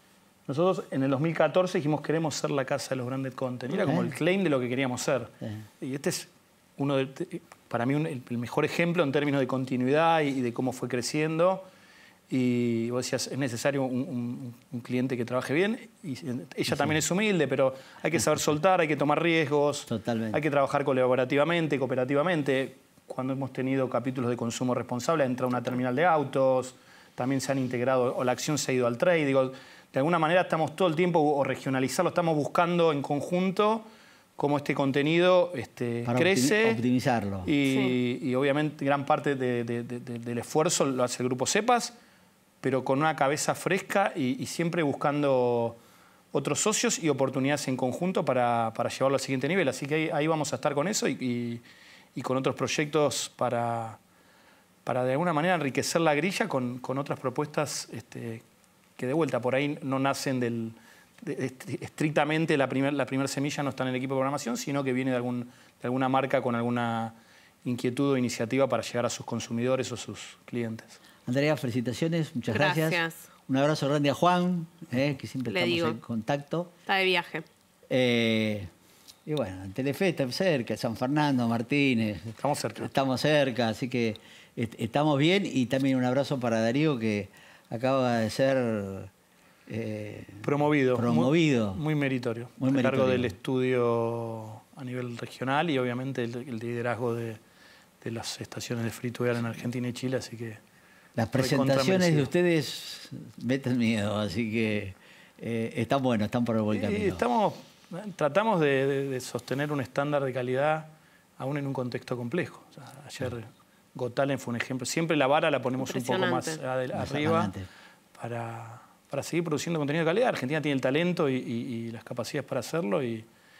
Nosotros en el 2014 dijimos queremos ser la casa de los branded content. Era como el claim de lo que queríamos ser. Y este es uno de, para mí el mejor ejemplo en términos de continuidad y de cómo fue creciendo y vos decías, es necesario un, cliente que trabaje bien. Y ella también es humilde, pero hay que saber soltar, hay que tomar riesgos, Totalmente. hay que trabajar colaborativamente, cooperativamente. Cuando hemos tenido capítulos de consumo responsable, ha entrado una terminal de autos, también se han integrado, o la acción se ha ido al trade. Digo, de alguna manera estamos todo el tiempo, o regionalizarlo, estamos buscando en conjunto cómo este contenido este, crece. optimizarlo. Y, obviamente gran parte del esfuerzo lo hace el grupo CEPAS pero con una cabeza fresca y, siempre buscando otros socios y oportunidades en conjunto para, llevarlo al siguiente nivel. Así que ahí, vamos a estar con eso y, con otros proyectos para, para de alguna manera enriquecer la grilla con, otras propuestas este, que de vuelta por ahí no nacen del, estrictamente la primera la primer semilla no está en el equipo de programación, sino que viene de, algún, de alguna marca con alguna inquietud o iniciativa para llegar a sus consumidores o sus clientes. Andrea, felicitaciones, muchas gracias. Gracias. Un abrazo grande a Juan, eh, que siempre estamos en contacto. Está de viaje. Eh, y bueno, en Telefe está cerca, San Fernando, Martínez. Estamos cerca. Estamos cerca, así que estamos bien. Y también un abrazo para Darío, que acaba de ser... Eh, promovido. Promovido. Muy, meritorio. Muy a cargo del estudio a nivel regional y obviamente el, liderazgo de, de, las estaciones de free en Argentina y Chile, así que las presentaciones de ustedes meten miedo, así que eh, están buenos, están por el buen camino. estamos, tratamos de, sostener un estándar de calidad aún en un contexto complejo. ayer Gotalen fue un ejemplo. Siempre la vara la ponemos un poco más, arriba para, para, seguir produciendo contenido de calidad. Argentina tiene el talento y, las capacidades para hacerlo y